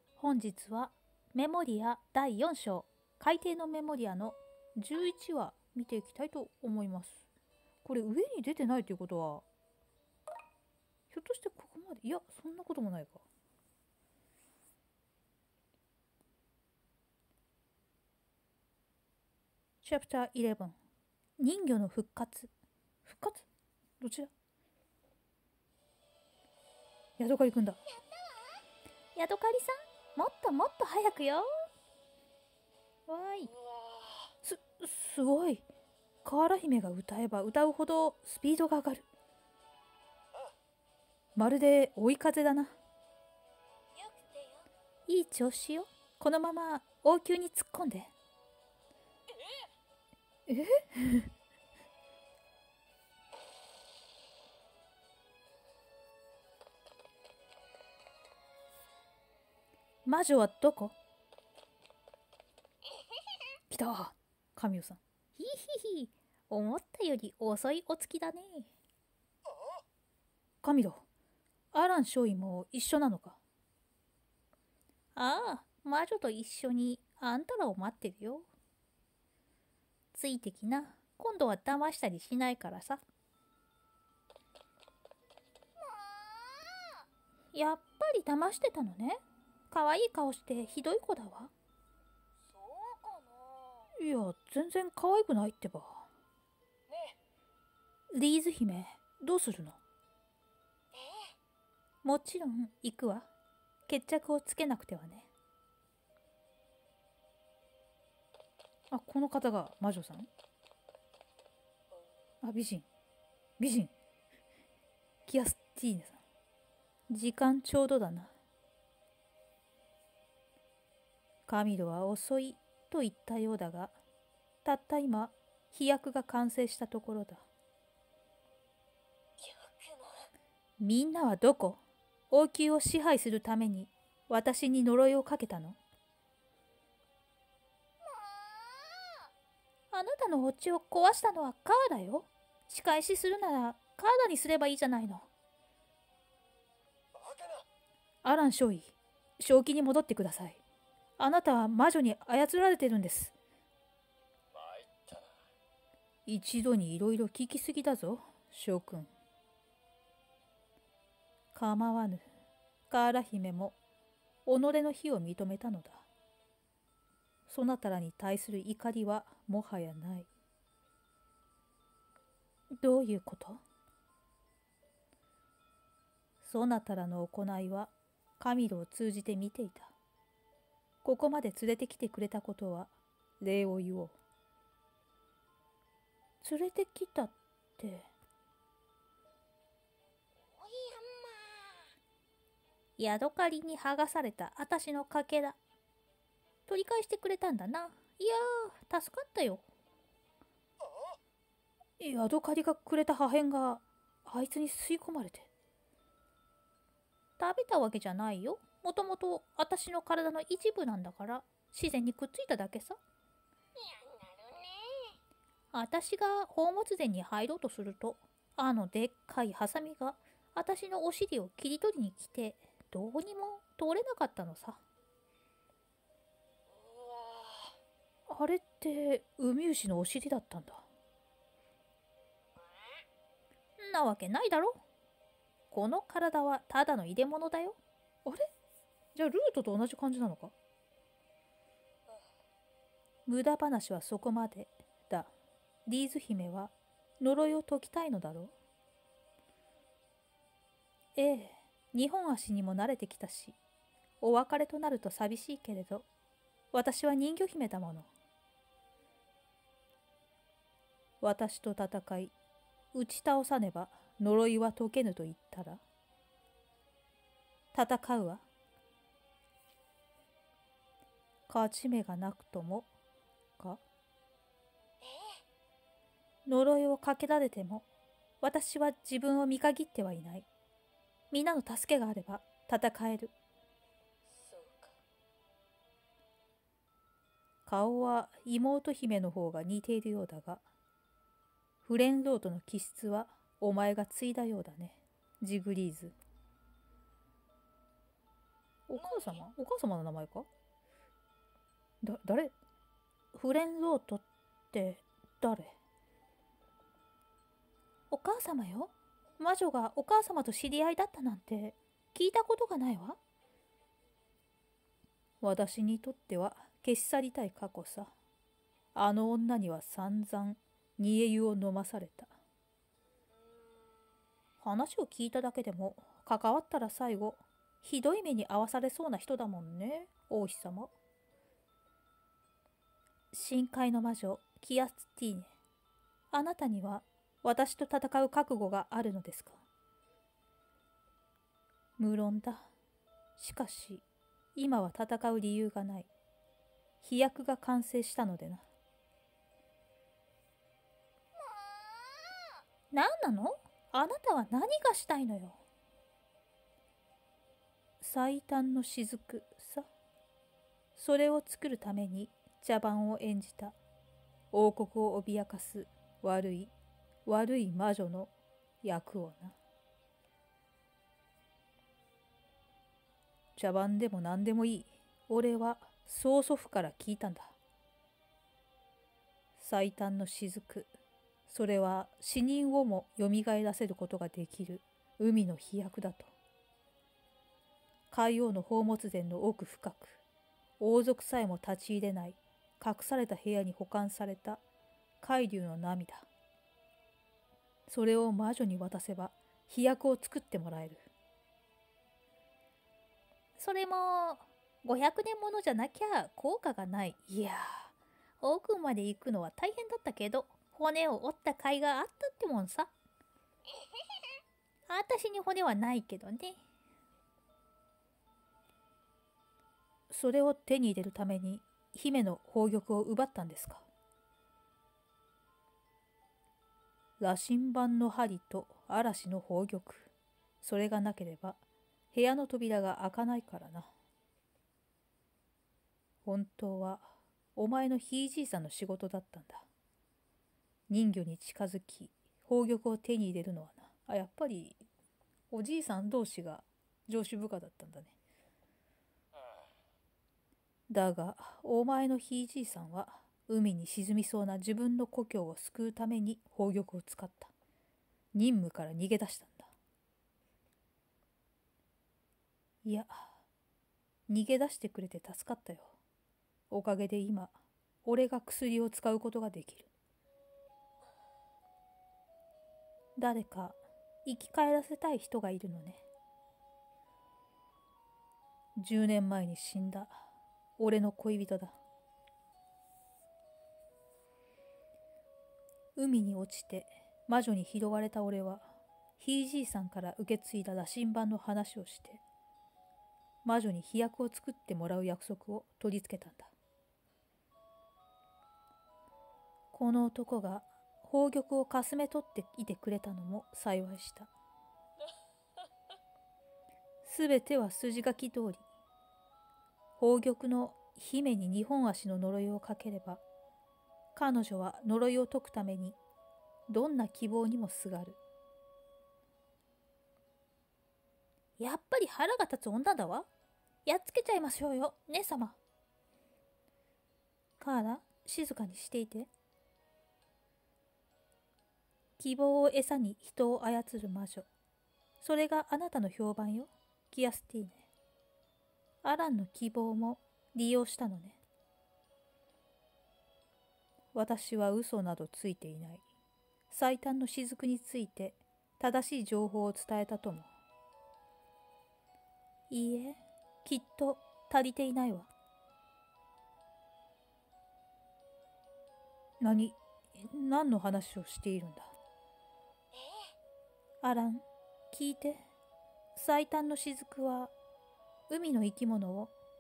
本日はメモリア第4章、海底のメモリアの11話見ていきたいと思います。これ上に出てないということは、ひょっとしてここまで、いや、そんなこともないか。チャプター11人魚の復活復活？どちら？ヤドカリくんだ。ヤドカリさん。もっともっと早くよ。わーい。すすごい。カーラ姫が歌えば歌うほどスピードが上がる。まるで追い風だな。いい調子よ。このまま王宮に突っ込んで。え？魔女はどこ？来た。神代さん。ひひひ思ったより遅いお月だね。神代アラン少尉も一緒なのか？ああ魔女と一緒にあんたらを待ってるよ。ついてきな。今度は騙したりしないからさ。やっぱり騙してたのね可愛い顔してひどい子だわ。そうかいや全然可愛くないってば。なねリーズ姫どうするの？えもちろん行くわ。決着をつけなくてはね。あこの方が魔女さん。あ美人。美人。キアスティーネさん。時間ちょうどだなカミロは遅いと言ったようだがたった今飛躍が完成したところだ。みんなはどこ？王宮を支配するために私に呪いをかけたの？あなたのお家を壊したのはカーだよ。仕返しするならカーダにすればいいじゃないの。アラン少尉正気に戻ってください。あなたは魔女に操られてるんです。一度にいろいろ聞きすぎだぞ将軍構わぬ。カーラ姫も己の非を認めたのだ。そなたらに対する怒りはもはやない。どういうこと？そなたらの行いはカミロを通じて見ていたここまで連れてきてくれたことは礼を言おう。連れてきたって。ヤドカリに剥がされたあたしのかけら取り返してくれたんだな。いやー助かったよ。ヤドカリがくれた破片があいつに吸い込まれて。食べたわけじゃないよもともとあたしの体の一部なんだから自然にくっついただけさ。あたしが宝物殿に入ろうとするとあのでっかいハサミがあたしのお尻を切り取りに来てどうにも通れなかったのさ。あれってウミウシのお尻だったんだ。んなわけないだろ。この体はただの入れ物だよ。あれ？じゃあルートと同じ感じなのか？無駄話はそこまでだ。リーズ姫は呪いを解きたいのだろう。ええ二本足にも慣れてきたしお別れとなると寂しいけれど私は人魚姫だもの。私と戦い打ち倒さねば呪いは解けぬと言ったら戦うわ勝ち目がなくとも？か？呪いをかけられても私は自分を見限ってはいない。みんなの助けがあれば戦える。顔は妹姫の方が似ているようだがフレンロードの気質はお前が継いだようだね。ジグリーズ。お母様？お母様の名前か？だ、誰？フレンロートって誰？お母様よ。魔女がお母様と知り合いだったなんて聞いたことがないわ。私にとっては消し去りたい過去さ。あの女には散々煮え湯を飲まされた。話を聞いただけでも関わったら最後ひどい目に遭わされそうな人だもんね王妃様深海の魔女キアスティーネ。あなたには私と戦う覚悟があるのですか？無論だ。しかし今は戦う理由がない。飛躍が完成したのでな。何なの？あなたは何がしたいのよ？最短の雫さ。それを作るために茶番を演じた。王国を脅かす悪い悪い魔女の役をな。茶番でも何でもいい。俺は曽祖父から聞いたんだ。最短の雫。それは死人をもよみがえらせることができる。海の飛躍だと。海王の宝物殿の奥深く。王族さえも立ち入れない。隠された部屋に保管された。海流の涙。それを魔女に渡せば飛躍を作ってもらえる。それも500年ものじゃなきゃ効果がない。いや奥まで行くのは大変だったけど骨を折った甲斐があったってもんさ。私に骨はないけどね。それを手に入れるために姫の宝玉を奪ったんですか？羅針盤の針と嵐の宝玉。それがなければ部屋の扉が開かないからな。本当はお前のひいじいさんの仕事だったんだ。人魚に近づき宝玉を手に入れるのはな。あやっぱりおじいさん同士が上司部下だったんだね。だがお前のひいじいさんは海に沈みそうな自分の故郷を救うために宝玉を使った。任務から逃げ出したんだ。いや逃げ出してくれて助かったよ。おかげで今俺が薬を使うことができる。誰か生き返らせたい人がいるのね。10年前に死んだ。俺の恋人だ。海に落ちて魔女に拾われた俺はひいじいさんから受け継いだ羅針盤の話をして魔女に飛躍を作ってもらう約束を取り付けたんだ。この男が宝玉をかすめ取っていてくれたのも幸いした。すべては筋書き通り宝玉の姫に二本足の呪いをかければ彼女は呪いを解くためにどんな希望にもすがる。やっぱり腹が立つ女だわ。やっつけちゃいましょうよ姉様。カーラ静かにしていて。希望を餌に人を操る魔女。それがあなたの評判よキアスティーネ。アランの希望も利用したのね。私は嘘などついていない。最短の雫について正しい情報を伝えたとも。いいえきっと足りていないわ。何何の話をしているんだ？アラン聞いて。最短の雫は海の生き物を